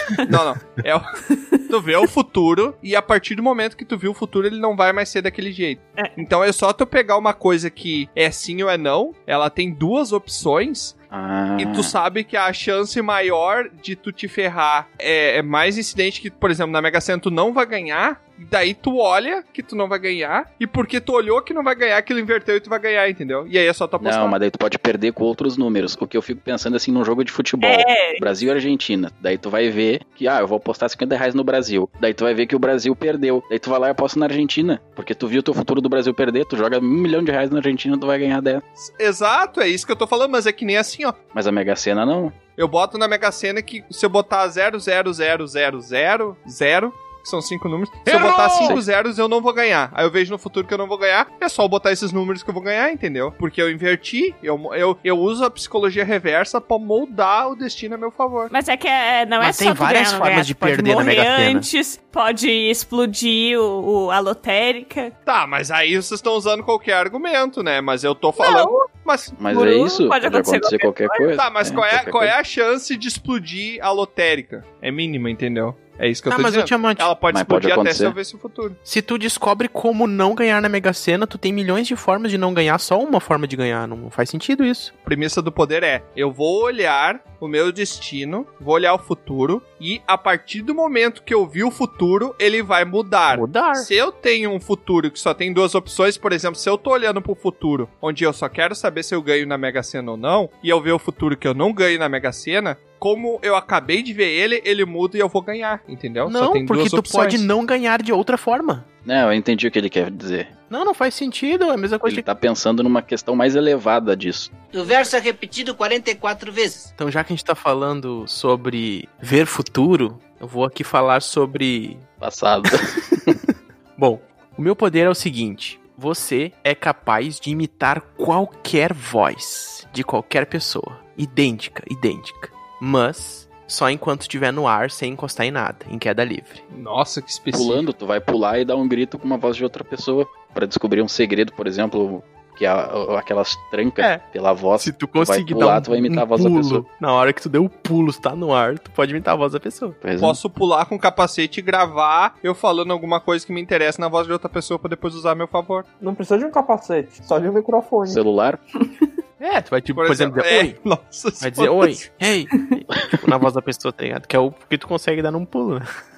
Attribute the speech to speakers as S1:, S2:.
S1: Não, não. É o... tu vê o futuro e a partir do momento que tu viu o futuro, ele não vai mais ser daquele jeito. Então é só tu pegar uma coisa que é sim ou é não, ela tem duas opções.
S2: Ah.
S1: E tu sabe que a chance maior de tu te ferrar é, é mais incidente que, por exemplo, na Mega Sena tu não vai ganhar. E daí tu olha que tu não vai ganhar. E porque tu olhou que não vai ganhar, aquilo inverteu e tu vai ganhar, entendeu? E aí é só tu apostar.
S2: Não, mas daí tu pode perder com outros números. O que eu fico pensando assim num jogo de futebol.
S3: É.
S2: Brasil e Argentina. Daí tu vai ver que, ah, eu vou apostar 50 reais no Brasil. Daí tu vai ver que o Brasil perdeu. Daí tu vai lá e aposta na Argentina. Porque tu viu o teu futuro do Brasil perder, tu joga um milhão de reais na Argentina, tu vai ganhar 10.
S1: Exato, é isso que eu tô falando, mas é que nem assim, ó.
S2: Mas a Mega Sena não.
S1: Eu boto na Mega Sena que se eu botar 00000, zero, que são cinco números, se eu
S2: Errou!
S1: botar cinco zeros, eu não vou ganhar. Aí eu vejo no futuro que eu não vou ganhar, é só eu botar esses números que eu vou ganhar, entendeu? Porque eu inverti, eu, eu, eu uso a psicologia reversa pra moldar o destino a meu favor.
S3: Mas é que é, não
S1: Mas
S3: é
S1: tem
S3: só tu
S1: várias
S3: ganhar, não
S1: formas
S3: ganhar.
S1: de
S3: Tu pode
S1: perder na
S3: morrer
S1: Mega Sena.
S3: antes, pode explodir o, o- a lotérica.
S1: Tá, mas aí vocês estão usando qualquer argumento, né? Mas eu tô falando. Mas,
S2: Mas é isso, pode acontecer qualquer coisa.
S1: Tá, mas
S2: É,
S1: qual, é,
S2: qualquer
S1: qual é
S2: coisa.
S1: a chance de explodir a lotérica? É mínima, entendeu? É isso que eu
S4: Tá,
S1: tô
S4: mas eu
S1: dizendo.
S4: tinha uma-
S1: Ela pode
S4: Mas pode
S1: explodir até
S4: acontecer.
S1: se eu ver o futuro.
S4: Se tu descobre como não ganhar na Mega Sena, tu tem milhões de formas de não ganhar, só uma forma de ganhar. Não faz sentido isso.
S1: premissa do poder é: eu vou olhar o meu destino, vou olhar o futuro, e a partir do momento que eu vi o futuro, ele vai mudar.
S4: Mudar.
S1: Se eu tenho um futuro que só tem duas opções, por exemplo, se eu tô olhando pro futuro, onde eu só quero saber se eu ganho na Mega Sena ou não, e eu ver o futuro que eu não ganho na Mega Sena. Como eu acabei de ver ele, ele muda e eu vou ganhar, entendeu? Só
S4: Não,
S1: tem
S4: porque
S1: duas
S4: tu
S1: opções.
S4: pode não ganhar de outra forma.
S2: Não, eu entendi o que ele quer dizer.
S4: Não, não faz sentido. É a mesma coisa
S2: Ele tá pensando numa questão mais elevada disso.
S5: O verso é repetido 44 vezes.
S4: Então, já que a gente tá falando sobre ver futuro, eu vou aqui falar sobre.
S2: Passado.
S4: Bom, o meu poder é o seguinte: você é capaz de imitar qualquer voz de qualquer pessoa. Idêntica, idêntica. Mas só enquanto estiver no ar, sem encostar em nada, em queda livre.
S1: Nossa, que específico.
S2: Pulando, tu vai pular e dar um grito com uma voz de outra pessoa pra descobrir um segredo, por exemplo, que é a- aquelas trancas
S4: É.
S2: pela voz.
S4: Se tu
S2: vai
S4: conseguir
S2: pular,
S4: dar um,
S2: tu vai imitar
S4: um
S2: a voz da
S4: pulo,
S2: pessoa.
S4: na hora que tu deu o pulo, se tá no ar, tu pode imitar a voz da pessoa.
S1: Posso pular com o capacete e gravar eu falando alguma coisa que me interessa na voz de outra pessoa pra depois usar a meu favor.
S6: Não precisa de um capacete, só de um microfone.
S2: Celular?
S4: É, tu vai tipo, por,
S1: exemplo,
S4: exemplo, dizer
S1: é,
S4: oi.
S1: nossa
S4: vai dizer
S1: senhora.
S4: oi, ei. tipo, na voz da pessoa, tá ligado? Que é o que tu consegue dar num pulo, né?